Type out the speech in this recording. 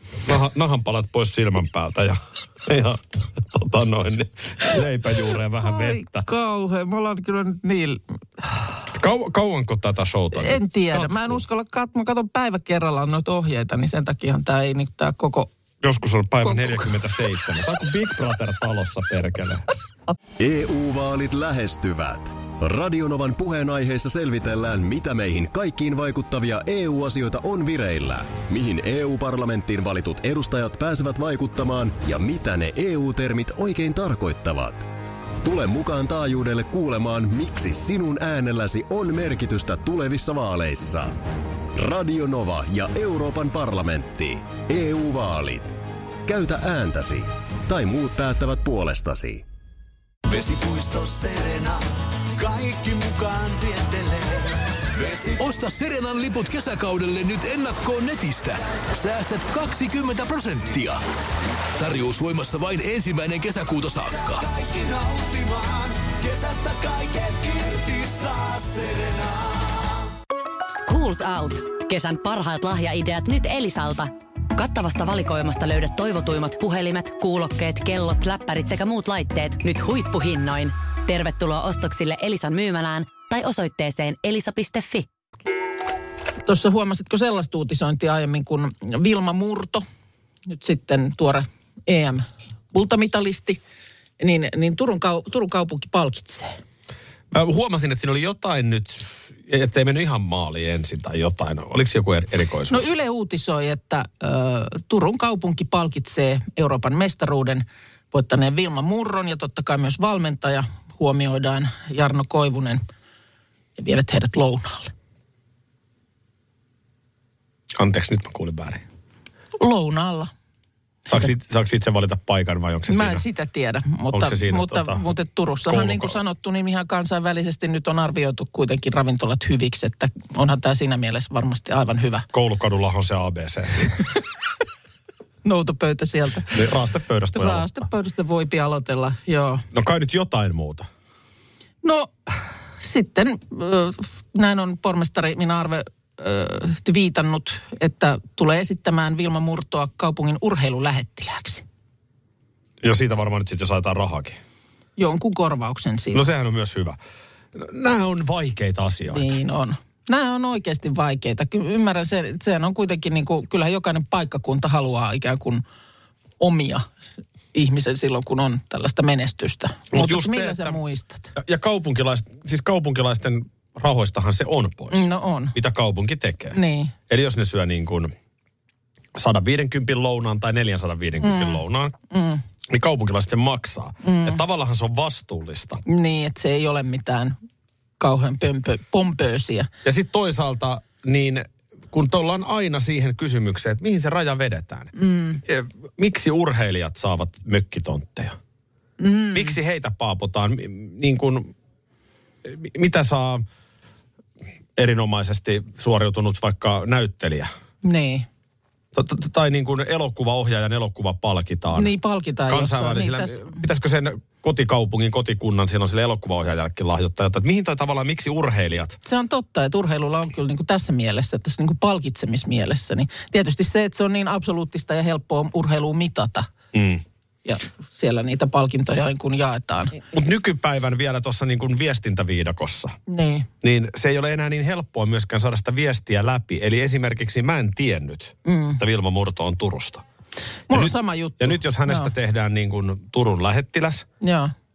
naha, nahanpalat pois silmän päältä ja, ja tota noin, niin leipäjuureen vähän vettä. Ai kauhean, me ollaan kyllä nyt niin, Kau, kauanko tätä showta nyt? en tiedä. Mä en uskalla, kat, mä katson päivä kerrallaan noita ohjeita, niin sen takiahan tämä ei nyt tää koko Joskus on päivä Koko- 47. Tämä on kuin Big Brother talossa perkele. EU-vaalit E lähestyvät. Radionovan puheenaiheessa selvitellään, mitä meihin kaikkiin vaikuttavia EU-asioita on vireillä, mihin EU-parlamenttiin valitut edustajat pääsevät vaikuttamaan ja mitä ne EU-termit oikein tarkoittavat. Tule mukaan taajuudelle kuulemaan, miksi sinun äänelläsi on merkitystä tulevissa vaaleissa. Radio Nova ja Euroopan parlamentti. EU-vaalit. Käytä ääntäsi. Tai muut päättävät puolestasi. Vesipuisto Serena, kaikki mukaan vientelee. Osta Serenan liput kesäkaudelle nyt ennakkoon netistä. Säästät 20 prosenttia. Tarjous voimassa vain ensimmäinen kesäkuuta saakka. Kaikki nauttimaan, kesästä kaiken irti saa Serena. Schools Out. Kesän parhaat lahjaideat nyt Elisalta. Kattavasta valikoimasta löydät toivotuimmat puhelimet, kuulokkeet, kellot, läppärit sekä muut laitteet nyt huippuhinnoin. Tervetuloa ostoksille Elisan myymälään tai osoitteeseen elisa.fi. Tuossa huomasitko sellaista uutisointia aiemmin, kun Vilma Murto, nyt sitten tuore EM-kultamitalisti, niin, niin Turun, kau- Turun kaupunki palkitsee. Mä huomasin, että siinä oli jotain nyt, ettei mennyt ihan maaliin ensin tai jotain. Oliko se joku er, No erikoisuus? Yle uutisoi, että ö, Turun kaupunki palkitsee Euroopan mestaruuden voittaneen Vilma Murron ja totta kai myös valmentaja huomioidaan Jarno Koivunen ja vievät heidät lounaalle. Anteeksi, nyt mä kuulin väärin. Lounaalla. Saako, sit, saako itse valita paikan vai onko se Mä siinä? en sitä tiedä, mutta, se siinä, mutta, tota, mutta Turussahan niin kuin kouluko- sanottu, niin ihan kansainvälisesti nyt on arvioitu kuitenkin ravintolat hyviksi, että onhan tämä siinä mielessä varmasti aivan hyvä Koulukadulla on se ABC. siinä. noutopöytä sieltä. Niin Raastepöydästä voi aloittaa. Raastepöydästä voi aloitella, joo. No kai nyt jotain muuta. No sitten ö, näin on pormestari Minä Arve ö, viitannut, että tulee esittämään Vilma Murtoa kaupungin urheilulähettilääksi. Ja siitä varmaan nyt sitten saetaan rahakin. Jonkun korvauksen siitä. No sehän on myös hyvä. No, Nämä on vaikeita asioita. Niin. Niin on. Nämä on oikeasti vaikeita. Kyllä ymmärrän, se, sehän on kuitenkin niin kuin, kyllähän jokainen paikkakunta haluaa ikään kuin omia ihmisen silloin, kun on tällaista menestystä. Mutta just se, millä sä että- muistat? Ja, ja kaupunkilais, siis kaupunkilaisten rahoistahan se on pois. No on. Mitä kaupunki tekee. Niin. Eli jos ne syö niin kuin 150 lounaan tai 450 mm. lounaan, mm. niin kaupunkilaiset sen maksaa. Mm. Ja tavallaan se on vastuullista. Niin, että se ei ole mitään kauhean pömpö, pompöösiä. Ja sitten toisaalta, niin kun ollaan aina siihen kysymykseen, että mihin se raja vedetään. Mm. Miksi urheilijat saavat mökkitontteja? Mm. Miksi heitä paapotaan? Mi- Niin kun, mi- mitä saa erinomaisesti suoriutunut vaikka näyttelijä? Niin. T- t- Tai niin kuin elokuvaohjaajan elokuva palkitaan Niin palkitaan. kansainvälisillä. Jossain, niin, Pitäisikö sen kotikaupunkin, kotikunnan silloin sille elokuvaohjaajallekin lahjoittaa? jotain? Että mihin tai tavallaan miksi urheilijat? se on totta, että urheilulla on kyllä niin kuin tässä mielessä, tässä niin kuin palkitsemismielessä. Niin tietysti se, että se on niin absoluuttista ja helppoa urheilua mitata. Mm. Ja siellä niitä palkintoja niin kuin jaetaan. Mutta nykypäivän vielä tuossa niin kuin viestintäviidakossa, Niin. niin se ei ole enää niin helppoa myöskään saada sitä viestiä läpi. Eli esimerkiksi mä en tiennyt, mm. että Vilma Murto on Turusta. Mulla on nyt- sama juttu. Ja nyt jos hänestä Joo. tehdään niin kuin Turun lähettiläs, Joo.